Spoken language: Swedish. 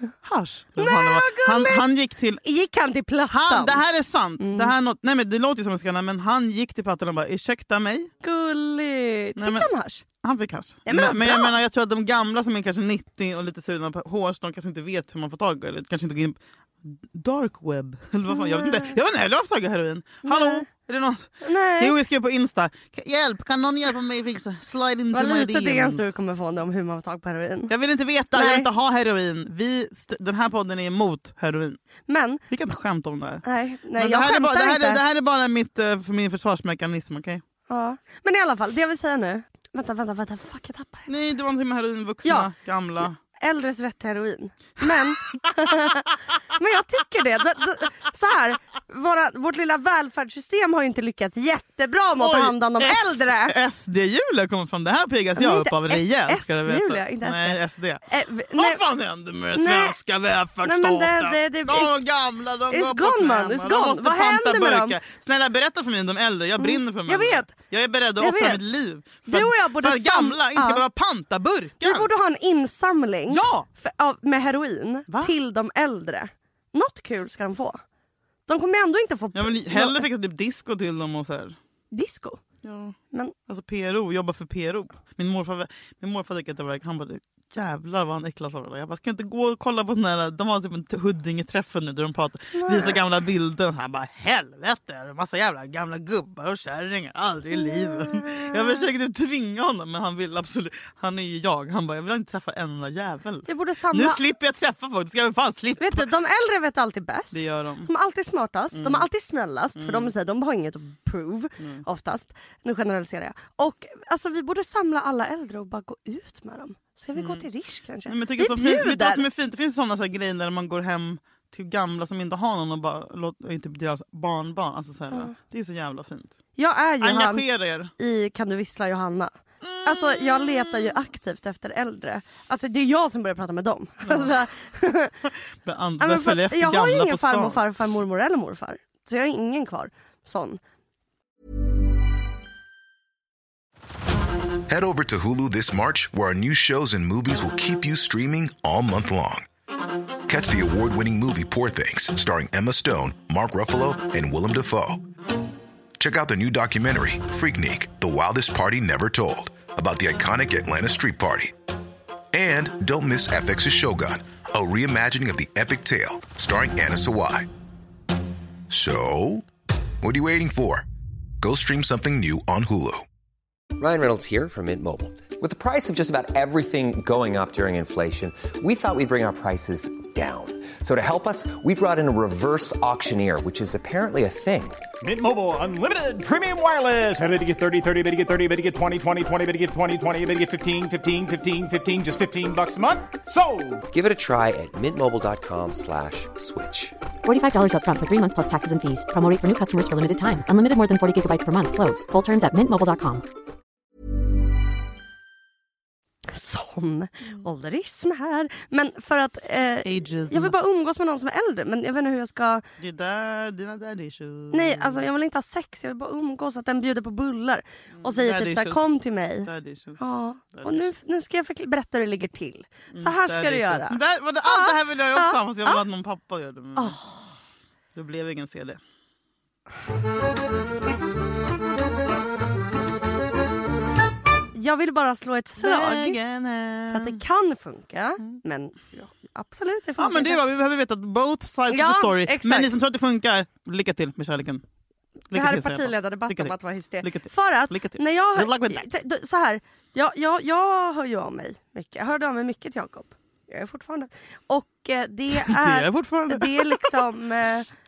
hasch. Eller vad fan det var. han, han gick till... Gick han till Plattan? Han, det här är sant! Mm. Det, här är något, nej, men det låter ju som en skanna men han gick till plattan och bara ursäkta mig. Gulligt! Nej, Fick men- han hasch? Han fick hasch. Ja, men vad jag bra. menar jag tror att de gamla som är kanske 90 och lite sugna på hårs, de kanske inte vet hur man får tag i det. Kanske inte går in på dark web. Eller vad fan, jag vet inte. Jag vet inte heller varför jag tagit heroin. Hallå? Nej. Är det någon? Nej. Jo jag skrev på Insta. Hjälp, kan någon hjälpa mig att fixa? Slide into Vad my lite DMs du DMs. kommer få om hur man får tag på heroin. Jag vill inte veta, jag Nej. vill inte ha heroin. Vi, st- den här podden är emot heroin. Men, Vi kan inte skämta om det här. nej, nej Men jag det, här är bara, skämtar det, här inte. är, det här är bara mitt, eh, för min försvarsmekanism, okej? Ja. Men i alla fall, det jag vill säga nu. Vänta, vänta, vänta. Fuck jag tappar det. Nej, det var någonting med heroin, vuxna, Ja. gamla. Äldres rätt till heroin. Men, men jag tycker det. D- d- Så här, våra, vårt lilla välfärdssystem har ju inte lyckats jättebra med att ta hand om de S- äldre. SD-Julia kommer från. Det här piggas Men jag inte upp av S- rejält. ska du veta. S-Julia, inte Nej, SD. Eh, v- Vad nej, fan händer med den Nej. svenska Nej, välfärdsstaten? men det- det- det- de gamla de it's går på gone, man, knäna. De it's gone. måste Vad panta händer med dem? Mm. burkar. Snälla berätta för mig om de äldre. Jag brinner för de Jag äldre. vet. Jag är beredd att Jag offra vet. mitt liv. För, Du och jag att- borde för att sam- gamla inte ska ja. behöva panta burkar. vi borde ha en insamling Ja! för, av, med heroin Va? till de äldre. Något kul ska de få. De kommer ändå inte få Jag vill hellre fixa typ disco till dem och så här. disco. Ja. Men Alltså PRO, jobba för PRO. Min morfar, min morfar tycker att det var han bara jävlar vad han äcklas av det där." Jag bara ska jag inte gå och kolla på den där, de har typ en t- Huddinge-träffen nu där de pratar, visar gamla bilder. Han bara helvete, är det massa jävla gamla gubbar och kärringar, aldrig i livet. Jag försökte typ tvinga honom men han vill absolut, han är ju jag. Han bara jag vill inte träffa en enda jävel. jag borde Nu samla... slipper jag träffa folk, det ska jag fan slippa. Vet du, de äldre vet alltid bäst. Det gör de. De är alltid smartast, de är alltid snällast för de, är så här, de har inget att prove oftast. Nu generaliserar jag. Och alltså, vi borde samla alla äldre och bara gå ut med dem. Ska vi gå till Rish kanske? Mm. Nej, men jag tycker vi så fint, vet du vad som är fint? Det finns sådana så här grejer där man går hem till gamla som inte har någon och bara låter typ deras barnbarn. Alltså så här, Det är så jävla fint. Jag är ju han Engagera er. i Kan du vissla Johanna. Alltså jag letar ju aktivt efter äldre. Alltså det är jag som börjar prata med dem. Alltså, Börja an- börja Ja, men för, följa att efter jag har ju gamla på ingen stan. farmor, farfar, mormor eller morfar. Så jag har ingen kvar sån. Head over to Hulu this March, where our new shows and movies will keep you streaming all month long. Catch the award winning movie Poor Things, starring Emma Stone, Mark Ruffalo, and Willem Dafoe. Check out the new documentary, Freaknik The Wildest Party Never Told, about the iconic Atlanta Street Party. And don't miss FX's Shogun, a reimagining of the epic tale, starring Anna Sawai. So, what are you waiting for? Go stream something new on Hulu. Ryan Reynolds here from Mint Mobile. With the price of just about everything going up during inflation, we thought we'd bring our prices down. So to help us, we brought in a reverse auctioneer, which is apparently a thing. Mint Mobile unlimited premium wireless. Ready to get 30, 30, bet you get 30, bet you get 20, 20, 20, bet you get 20, 20, bet you get 15, 15, 15, 15 just 15 bucks a month. Sold. Give it a try at mintmobile.com slash switch. $45 upfront for three months plus taxes and fees. Promo rate for new customers for limited time. Unlimited more than 40 gigabytes per month. Slows. Full terms at mintmobile.com. Sån ålderism här. Men för att eh, Ageism. jag vill bara umgås med någon som är äldre. Men jag vet inte hur jag ska... Det är där dina daddy issues. Nej, alltså jag vill inte ha sex. Jag vill bara umgås. Att den bjuder på bullar. Och säger Daddy typ såhär, issues. kom till mig. Daddy issues. Ja, och nu, nu ska jag förkla- berätta hur det ligger till. Så här ska Daddy du issues. göra. Men Där, vad Mm. det, allt det här vill jag ju Ja. också ha fast jag vill Ja. Ah. att någon pappa gör det. med mig. Det blev ingen CD. Jag vill bara slå ett slag Vägen hem. för att det kan funka. Men ja, absolut, det funkar. Ja men det är inte. bra, vi behöver veta both sides Ja, of the story. exakt. Men ni som tror att det funkar, lycka till med kärleken. Lycka Det här till, är säger jag bara. partiledardebatt Lycka om till. att vara Lycka till. hysterisk. För att Lycka till. när jag... Good luck with that. d- d- Så här, jag, jag, jag hör ju av mig mycket. Jag hörde av mig mycket till Jakob. Jag är fortfarande. Och eh, det Det är... är fortfarande. det är liksom... Eh,